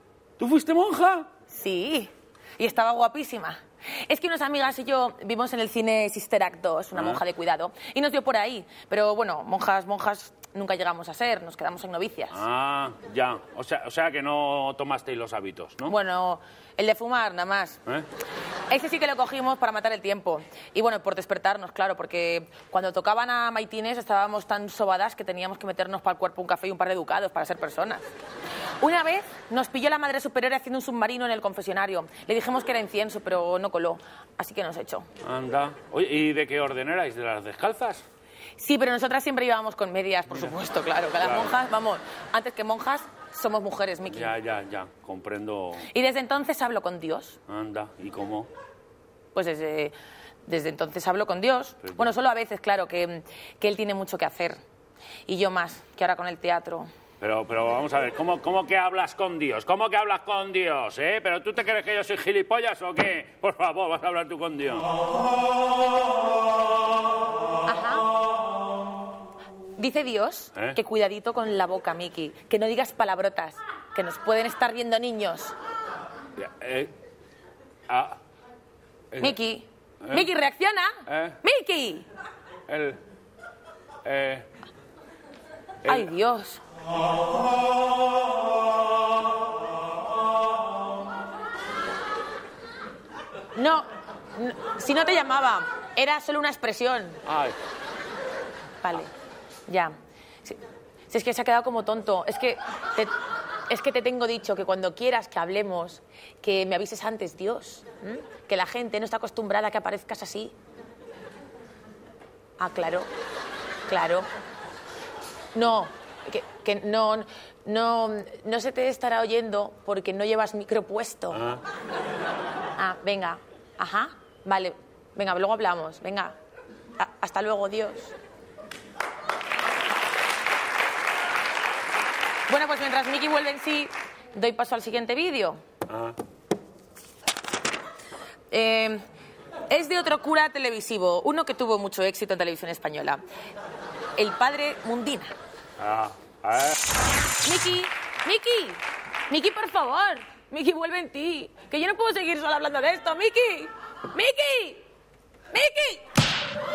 ¿Tú fuiste monja? Sí. Y estaba guapísima. Es que unas amigas y yo vimos en el cine Sister Act 2, una Ah. monja de cuidado, y nos dio por ahí. Pero bueno, monjas, monjas nunca llegamos a ser, nos quedamos en novicias. Ah, ya. O sea, o sea que no tomasteis los hábitos, ¿no? Bueno, el de fumar, nada más. ¿Eh? Ese sí que lo cogimos para matar el tiempo. Y bueno, por despertarnos, claro, porque cuando tocaban a Maitines estábamos tan sobadas que teníamos que meternos para el cuerpo un café y un par de ducados para ser personas. Una vez nos pilló la madre superior haciendo un submarino en el confesionario. Le dijimos que era incienso, pero no coló. Así que nos echó. Anda. ¿y de qué orden erais? ¿De las descalzas? Sí, pero nosotras siempre íbamos con medias, por supuesto, claro. Que las Claro. monjas, vamos, antes que monjas, somos mujeres, Miki. Ya, ya, ya. Comprendo. Y desde entonces hablo con Dios. Anda. ¿Y cómo? Pues desde, desde entonces hablo con Dios. Pero- Bueno, solo a veces, claro, que, que Él tiene mucho que hacer. Y yo más, que ahora con el teatro. Pero, pero vamos a ver, ¿cómo, ¿cómo que hablas con Dios? ¿Cómo que hablas con Dios, eh? ¿Pero tú te crees que yo soy gilipollas o qué? Por favor, vas a hablar tú con Dios. Ajá. Dice Dios ¿Eh? que cuidadito con la boca, Miki. Que no digas palabrotas, que nos pueden estar viendo niños. Eh, ah, eh, Miki, ¿Eh? Miki, reacciona. Miki. El... Ay, Dios. No, n- si no te llamaba, era solo una expresión. ay, Vale, ya. Si, si es que se ha quedado como tonto. Es que, te, es que te tengo dicho que cuando quieras que hablemos, que me avises antes, Dios. Que la gente no está acostumbrada a que aparezcas así. Ah, claro, claro. No, que, que no, no, no se te estará oyendo porque no llevas micro puesto. ah. Ah, venga. Ajá. Vale. Venga, luego hablamos. Venga. A- hasta luego, Dios. Bueno, pues mientras Miki vuelve en sí, doy paso al siguiente vídeo. ah. Eh, es de otro cura televisivo, uno que tuvo mucho éxito en televisión española. El padre Mundina. Ah. Miki, Miki, Miki, por favor. Miki, vuelve en ti. Que yo no puedo seguir solo hablando de esto. Miki, Miki, Miki.